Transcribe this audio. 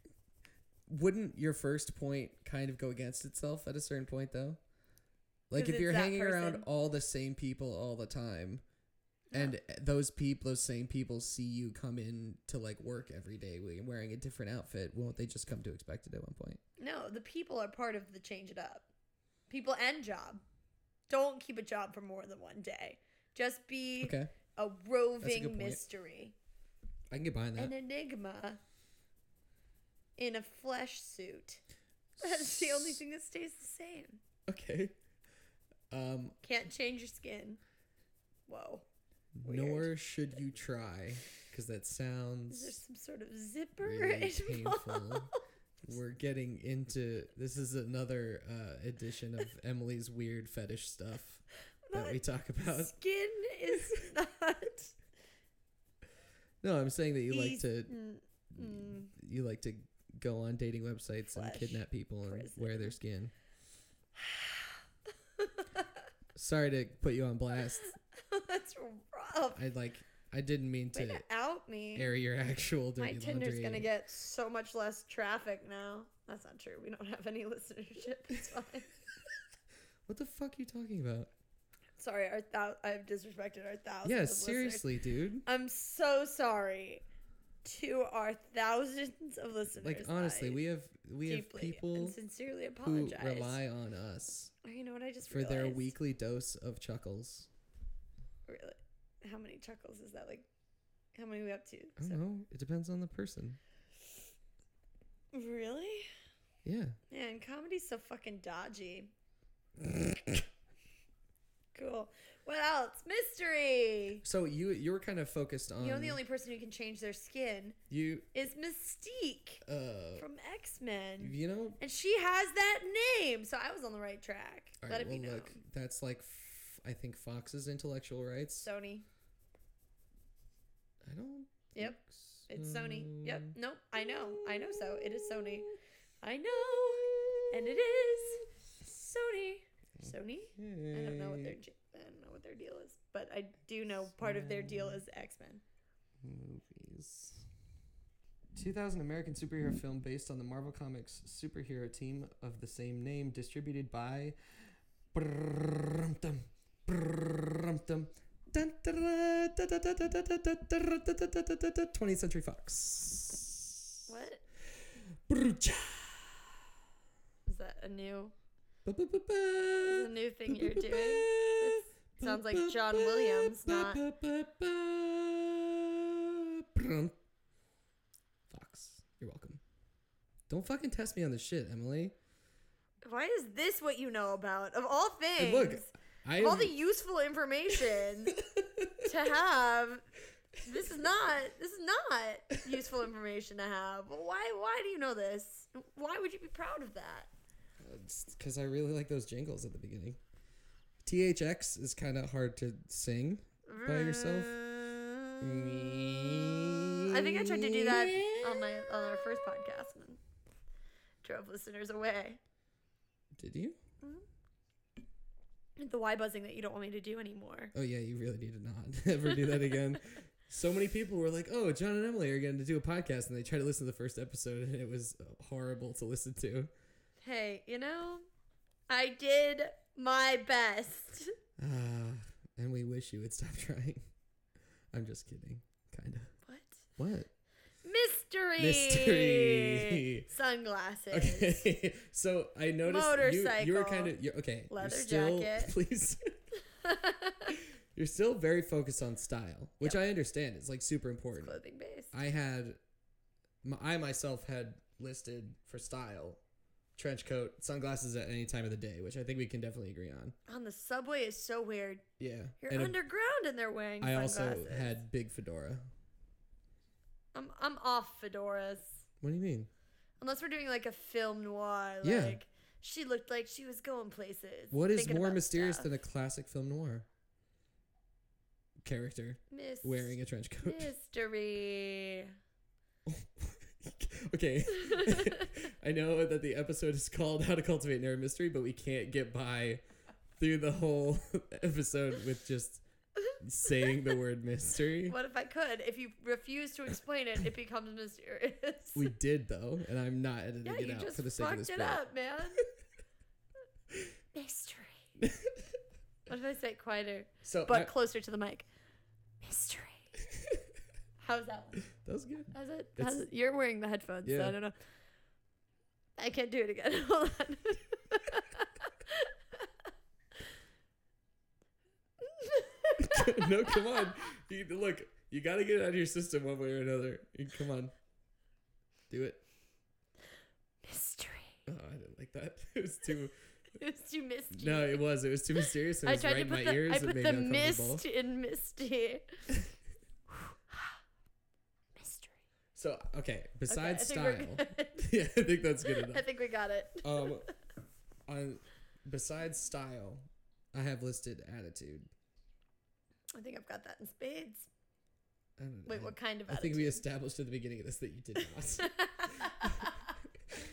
Wouldn't your first point kind of go against itself at a certain point though? Like 'Cause if it's you're that hanging around person. all the same people all the time and those people those same people see you come in to like work every day we- wearing a different outfit, won't they just come to expect it at one point? No, the people are part of the change it up. People and job. Don't keep a job for more than one day. Just be Okay. a good roving point. mystery, I can get behind an that. enigma in a flesh suit. That's the only thing that stays the same. Okay. Um Can't change your skin. Whoa. Weird. nor should you try cuz that sounds Is there some sort of zipper really involved? painful. We're getting into this is another uh, edition of Emily's weird fetish stuff that we talk about. Skin is not. No, I'm saying that you like eas- to mm, mm. you like to go on dating websites and Flesh kidnap people and prison. wear their skin. Sorry to put you on blast. That's rough. I like I didn't mean Way to to out me. air your actual dirty My Tinder's laundry. gonna get so much less traffic now. That's not true. We don't have any listenership. It's fine. what the fuck are you talking about? sorry, our thou- I've disrespected our thousands. Yeah, of listeners. seriously, dude. I'm so sorry to our thousands of listeners. Like honestly, I we have we have deeply people and sincerely who apologize. rely on us Oh, you know what? I just for their realized? weekly dose of chuckles. Really, how many chuckles is that? Like, how many are we up to? I don't know. It depends on the person. Really? Yeah. Man, comedy's so fucking dodgy. Cool. What else? Mystery. So you you were kind of focused on you know the only person who can change their skin you is Mystique uh from X Men. you know And she has that name, so I was on the right track. all Let right, it be well, known. look, that's like f- I think Fox's intellectual rights. Sony. I don't. Yep, think It's Sony. Yep. so. Nope. I know. I know so. It is Sony. I know. And it is Sony. Sony? I don't know what their Okay. j- I don't know what their deal is, but I do know part of their deal is X-Men. movies. 2000 American superhero film based on the Marvel Comics superhero team of the same name, distributed by. Twentieth Century Fox. What? Brucha. Is that a new Ba- ba- ba- ba. is a new thing you're Ba- ba- ba- doing? ba- sounds like ba- John ba- Williams, ba- not- ba- ba- ba- Brum. Fox, you're welcome. Don't fucking test me on this shit, Emily. Why is this what you know about? Of all things, look, I of all am- the useful information to have, this is not this is not useful information to have. But why why do you know this? Why would you be proud of that? because I really like those jingles at the beginning. THX is kind of hard to sing by yourself. Mm, I think I tried to do that on my on our first podcast and drove listeners away. Did you? The why buzzing that you don't want me to do anymore. Oh yeah, you really need to not ever do that again. so many people were like, "Oh, John and Emily are going to do a podcast," and they tried to listen to the first episode, and it was horrible to listen to. Hey, you know, I did my best. Ah, and we wish you would stop trying. I'm just kidding, kind of. What? What? Mystery. Mystery. Sunglasses. Okay, so I noticed you, you were kind of Motorcycle. you're, okay. Leather you're still, jacket. please. you're still very focused on style, which I understand is like super important. Clothing based. I had, my, I myself had listed for style, trench coat, sunglasses at any time of the day, which I think we can definitely agree on. On the subway is so weird. Yeah, You're and a- underground and they're wearing I sunglasses. also had big fedora. I'm I'm off fedoras. What do you mean? Unless we're doing like a film noir. Like Yeah. she looked like she was going places. What is thinking more about mysterious stuff. than a classic film noir character Mys- wearing a trench coat? mystery? okay. I know that the episode is called How to Cultivate Narrative Mystery, but we can't get by through the whole episode with just saying the word mystery. What if I could? If you refuse to explain it, it becomes mysterious. We did though, and I'm not editing yeah, it you out just for the sake of fucked this. it bit. up, man. Mystery. What if I say it quieter, so but I- closer to the mic? Mystery. How's that one? that was good. How's it? It's- How's it? You're wearing the headphones, so Yeah. I don't know. I can't do it again. Hold on. no, come on. You, look, you got to get it out of your system one way or another. You- Come on. Do it. Mystery. Oh, I didn't like that. It was too. It's too misty. No, it was. It was too mysterious. It I was tried right to in my put the, ears. I It put made the me uncomfortable. mist in misty. Mystery. So okay, Okay, I besides think we're style, good. yeah, I think that's good I enough. think we got it. Um, on besides style, I have listed attitude. I think I've got that in spades. I don't know. Wait, what kind of I think attitude? we established at the beginning of this that you did not.